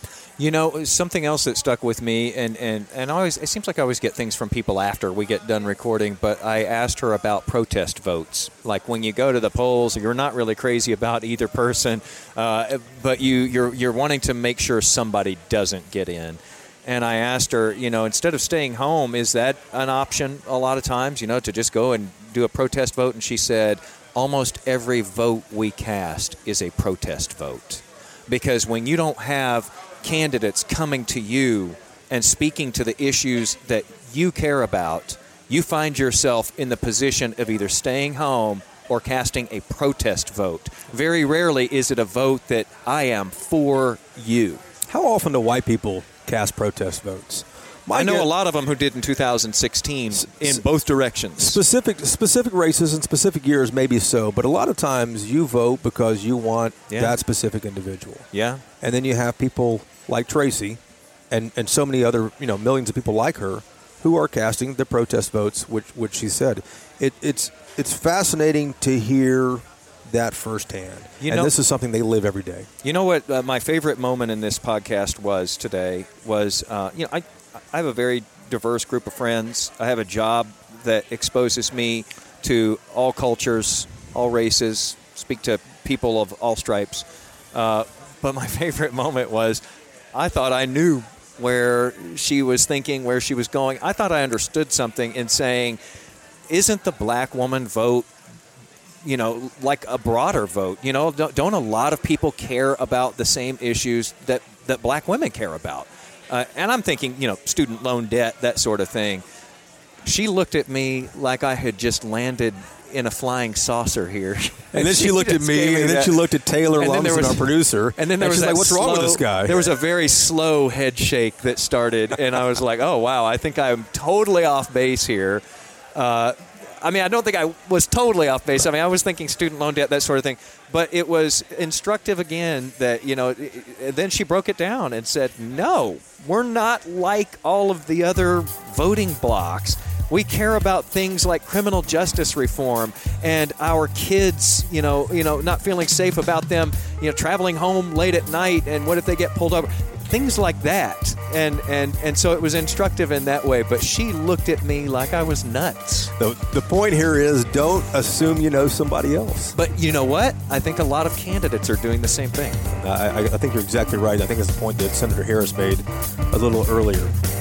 You know, something else that stuck with me, and, and, and I always it seems like I always get things from people after we get done recording, but I asked her about protest votes. Like when you go to the polls, you're not really crazy about either person, uh, but you, you're, you're wanting to make sure somebody doesn't get in. And I asked her, you know, instead of staying home, is that an option a lot of times, you know, to just go and do a protest vote? And she said, almost every vote we cast is a protest vote. Because when you don't have candidates coming to you and speaking to the issues that you care about, you find yourself in the position of either staying home or casting a protest vote. Very rarely is it a vote that I am for you. How often do white people cast protest votes? My I know guess- a lot of them who did in 2016 in both directions. specific specific races and specific years maybe so but a lot of times you vote because you want Yeah. that specific individual Yeah. and then you have people like tracy and, and so many other you know millions of people like her who are casting the protest votes which which she said it, it's it's fascinating to hear that firsthand You and this is something they live every day You know what uh, my favorite moment in this podcast was today was uh, you know I I have a very diverse group of friends. I have a job that exposes me to all cultures, all races, speak to people of all stripes. Uh, but my favorite moment was I thought I knew where she was thinking, where she was going. I thought I understood something in saying, isn't the black woman vote you know, like a broader vote. You know, don't, don't a lot of people care about the same issues that, that black women care about? Uh, and I'm thinking, you know, student loan debt, that sort of thing. She looked at me like I had just landed in a flying saucer here. and then she, looked at me and then she looked at taylor And lumsden was- our producer and then there was she's like what's wrong with this guy There was a very slow head shake that started, and I was like, "Oh wow, I think I'm totally off base here." Uh, I mean, I don't think I was totally off base. I mean, I was thinking student loan debt, that sort of thing. But it was instructive again that you know. Then she broke it down and said, "No, we're not like all of the other voting blocks." We care about things like criminal justice reform and our kids, you know, you know, not feeling safe about them, you know, traveling home late at night and what if they get pulled over? Things like that. And and and so it was instructive in that way, but she looked at me like I was nuts. the, the point here is don't assume you know somebody else But you know what? I think a lot of candidates are doing the same thing. I, I, I think you're exactly right. I think it's the point that Senator Harris made a little earlier.